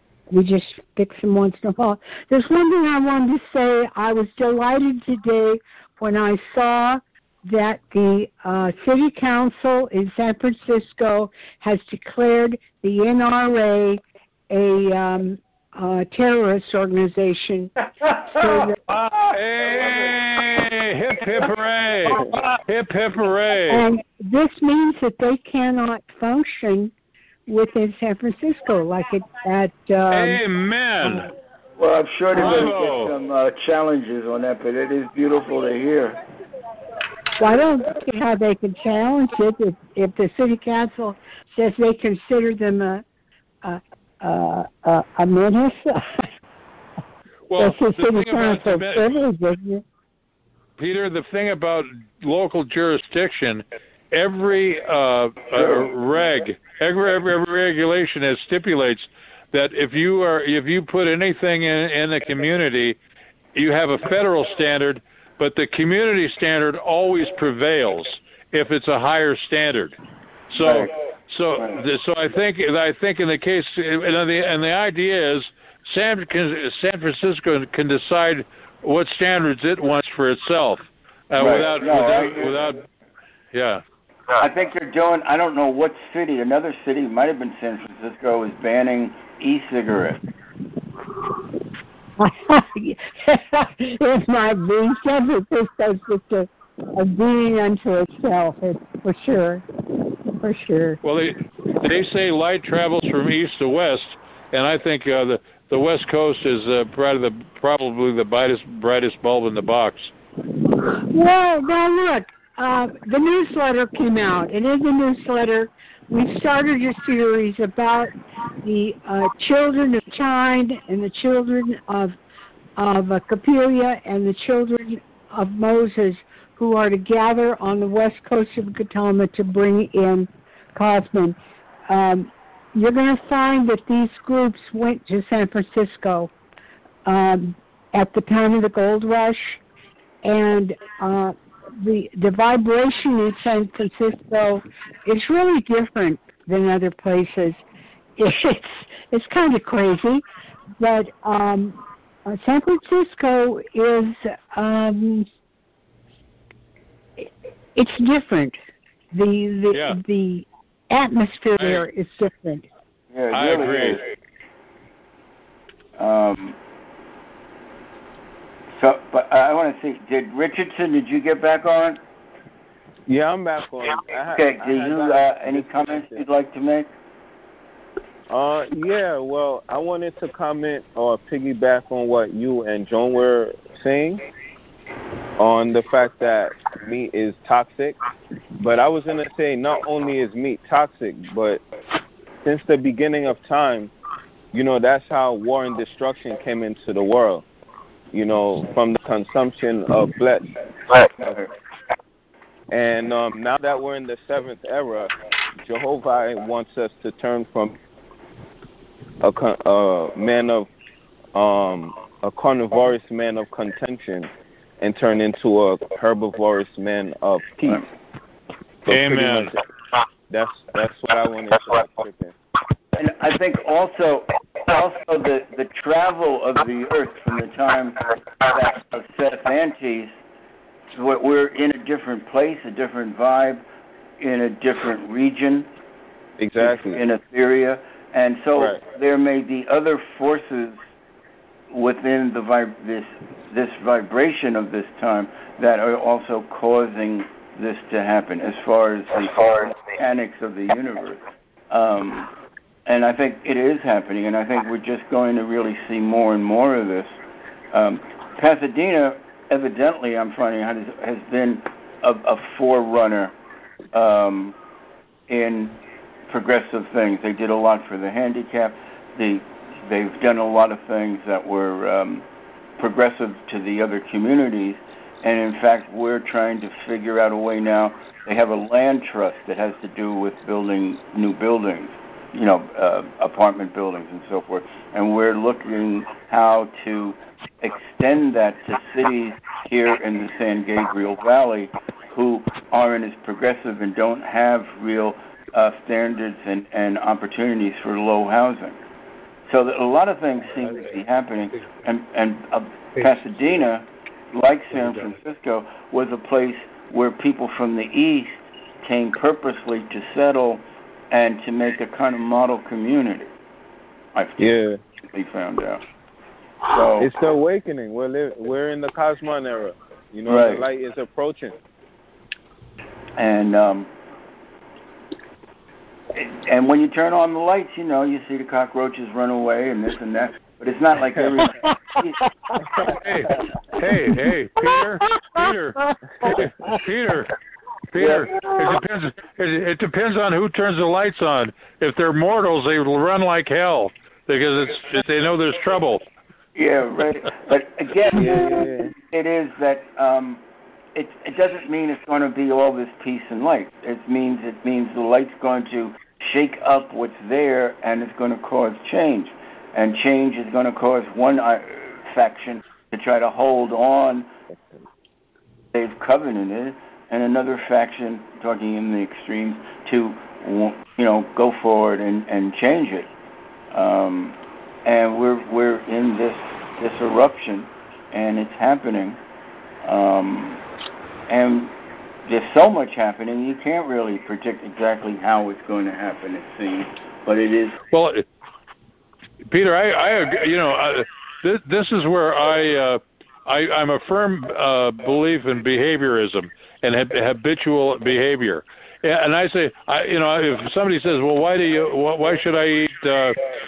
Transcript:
we just fix them once in a while. There's one thing I wanted to say. I was delighted today when I saw that the uh, city council in San Francisco has declared the NRA a um, uh, terrorist organization. So that- Hey, hip hip hooray! Hip hip hooray! and this means that they cannot function within San Francisco like it at um, Amen. well, I'm sure they're going to get some uh, challenges on that, but it is beautiful to hear. Well, I don't see how they can challenge it if, if the city council says they consider them a a a, a, a menace. Well, That's the the city thing about council the- privilege, isn't it? Peter, the thing about local jurisdiction, every uh, uh, reg, every, every every regulation has stipulates that if you are if you put anything in in the community, you have a federal standard, but the community standard always prevails if it's a higher standard. So. Right. So, Right. so I think I think in the case, and the and the idea is, San can, San Francisco can decide what standards it wants for itself, uh, Right. without without without, yeah. I think they're doing. I don't know what city. Another city might have been San Francisco is banning e-cigarettes. it might be. San Francisco's just a, a being unto itself, it's for sure. For sure. Well, they they say light travels from east to west, and I think uh, the the west coast is uh, probably the probably the brightest brightest bulb in the box. Well, now look, uh, the newsletter came out, and in the newsletter, we started a series about the uh, children of Chine and the children of of uh, Capilya and the children of Moses who are to gather on the west coast of Guatama to bring in Kosmon. Um, you're going to find that these groups went to San Francisco um, at the time of the gold rush, and uh, the the vibration in San Francisco is really different than other places. It's it's kind of crazy, but um, uh, San Francisco is um, it's different. The the Yeah. the atmosphere I- there is different. Yeah, I agree. Um, so, but I want to see. Did Richardson? Did you get back on? Yeah, I'm back on. I Okay. Do you uh, any comments you'd like to make? Uh, yeah. Well, I wanted to comment or piggyback on what you and Joan were saying on the fact that meat is toxic. But I was going to say not only is meat toxic, but since the beginning of time, you know, that's how war and destruction came into the world. You know, from the consumption of flesh. And um, now that we're in the seventh era, Jehovah wants us to turn from a, a man of um, a carnivorous man of contention and turn into a herbivorous man of peace. So Amen. That's that's what I wanted to trip in. And I think also also the the travel of the earth from the time of Seth Antes, we're in a different place, a different vibe, in a different region. Exactly. In Etheria, and so right. there may be other forces within the vib- this this vibration of this time that are also causing this to happen as far as the mechanics of the universe. Um, and I think it is happening, and I think we're just going to really see more and more of this. Um, Pasadena, evidently, I'm finding out, has been a, a forerunner um, in progressive things. They did a lot for the handicapped. The, they've done a lot of things that were um, progressive to the other communities. And in fact, we're trying to figure out a way now. They have a land trust that has to do with building new buildings, you know, uh, apartment buildings and so forth. And we're looking how to extend that to cities here in the San Gabriel Valley who aren't as progressive and don't have real uh, standards and, and opportunities for low housing. So that a lot of things seem to be happening, and and uh, Pasadena, like San Francisco, was a place where people from the east came purposely to settle and to make a kind of model community. I've yeah. found out. So it's the awakening. We're li- we're in the Kosmon era. You know, right. the light is approaching. And um, and when you turn on the lights, you know, you see the cockroaches run away and this and that. But it's not like every. hey, hey, hey, Peter, Peter, Peter, Peter. It depends. It, it depends on who turns the lights on. If they're mortals, they will run like hell because it's they know there's trouble. Yeah, right. But again, yeah, it is that um, it it doesn't mean it's going to be all this peace and light. It means it means the light's going to shake up what's there and it's going to cause change. And change is going to cause one uh, faction to try to hold on they've covenanted, and another faction, talking in the extremes, to you know go forward and, and change it. Um, and we're we're in this this eruption, and it's happening. Um, and there's so much happening, you can't really predict exactly how it's going to happen. It seems, but it is. Well, it, Peter, I, I you know, uh, this, this is where I, uh, I, I'm a firm uh, belief in behaviorism and habitual behavior. And I say, I, you know, if somebody says, "Well, why do you? Why should I eat? Uh,